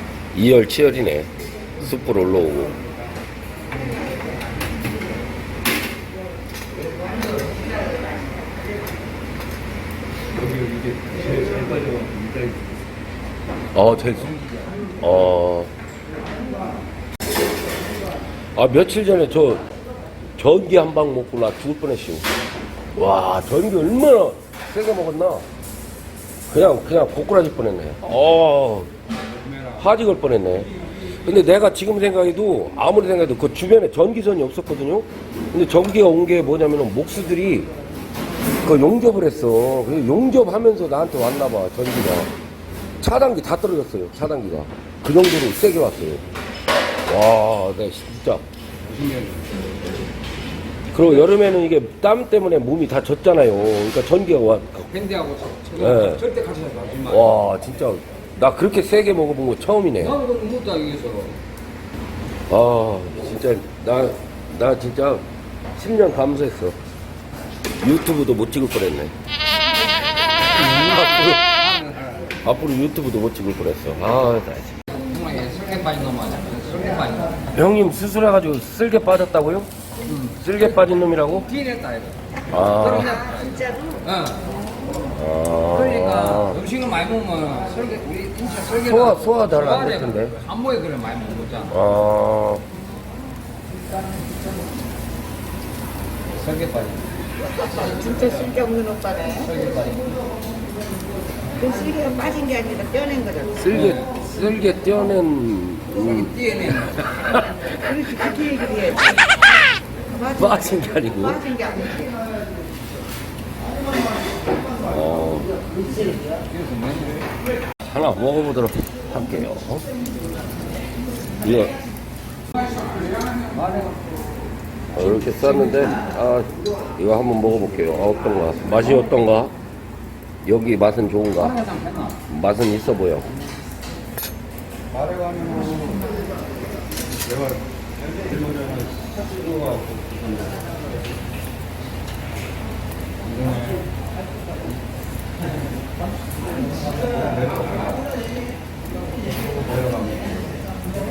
이열치열이네. 숯불 올라오고. 어, 제, 어. 아, 며칠 전에 저 전기 한 방 먹고 나 죽을 뻔했슈. 와, 전기 얼마나 세게 먹었나? 그냥, 그냥 고꾸라질 뻔했네. 어, 걸 뻔했네. 근데 내가 지금 생각해도, 아무리 생각해도 그 주변에 전기선이 없었거든요? 근데 전기가 온 게 뭐냐면은 목수들이 그 용접을 했어. 그 용접하면서 나한테 왔나 봐, 전기가. 차단기 다 떨어졌어요, 차단기가. 그 정도로 세게 왔어요. 와, 나 진짜. 그리고 여름에는 이게 땀 때문에 몸이 다 젖잖아요. 그러니까 전기가 와. 밴드하고 네. 저거 절대 같이 하지 마. 와, 진짜. 나 그렇게 세게 먹어본 거 처음이네. 나는 그걸 못 하기 위해서. 아, 진짜, 나, 나 진짜 10년 감수했어. 유튜브도 못 찍을 뻔했네. 앞으로, 앞으로 유튜브도 못 찍을 뻔했어. 아, 나. 정말 얘 설계 빠진 놈 아니야? 설계 빠진 놈. 형님 수술해가지고 쓸개 빠졌다고요? 쓸개 빠진 놈이라고? 피해냈다 이거. 아, 진짜로? 응. 아. 그러니까 음식을 많이 먹으면 설계 우리 인체 설계 소화- 소화 잘안될 텐데. 안모에 그래 많이 먹었잖아. 아, 설계 빠진. 진짜 쓸데 없는 오빠네. 설계 빠진. 그 쓸개가 빠진 게 아니라 떼어낸 거잖아. 쓸개, 쓸개 떼어낸, 음, 띠에는 그렇지, 그렇게 얘기를 해야지. 빠진 게 아니고. 빠진 게 아니지. 어, 하나 먹어보도록 할게요. 이거. 어, 이렇게 쌌는데, 아, 이거 한번 먹어볼게요. 아, 어떤가? 맛이 어떤가? 여기 맛은 좋은가? 맛은 있어 보여. 내가 내려갔다 만나.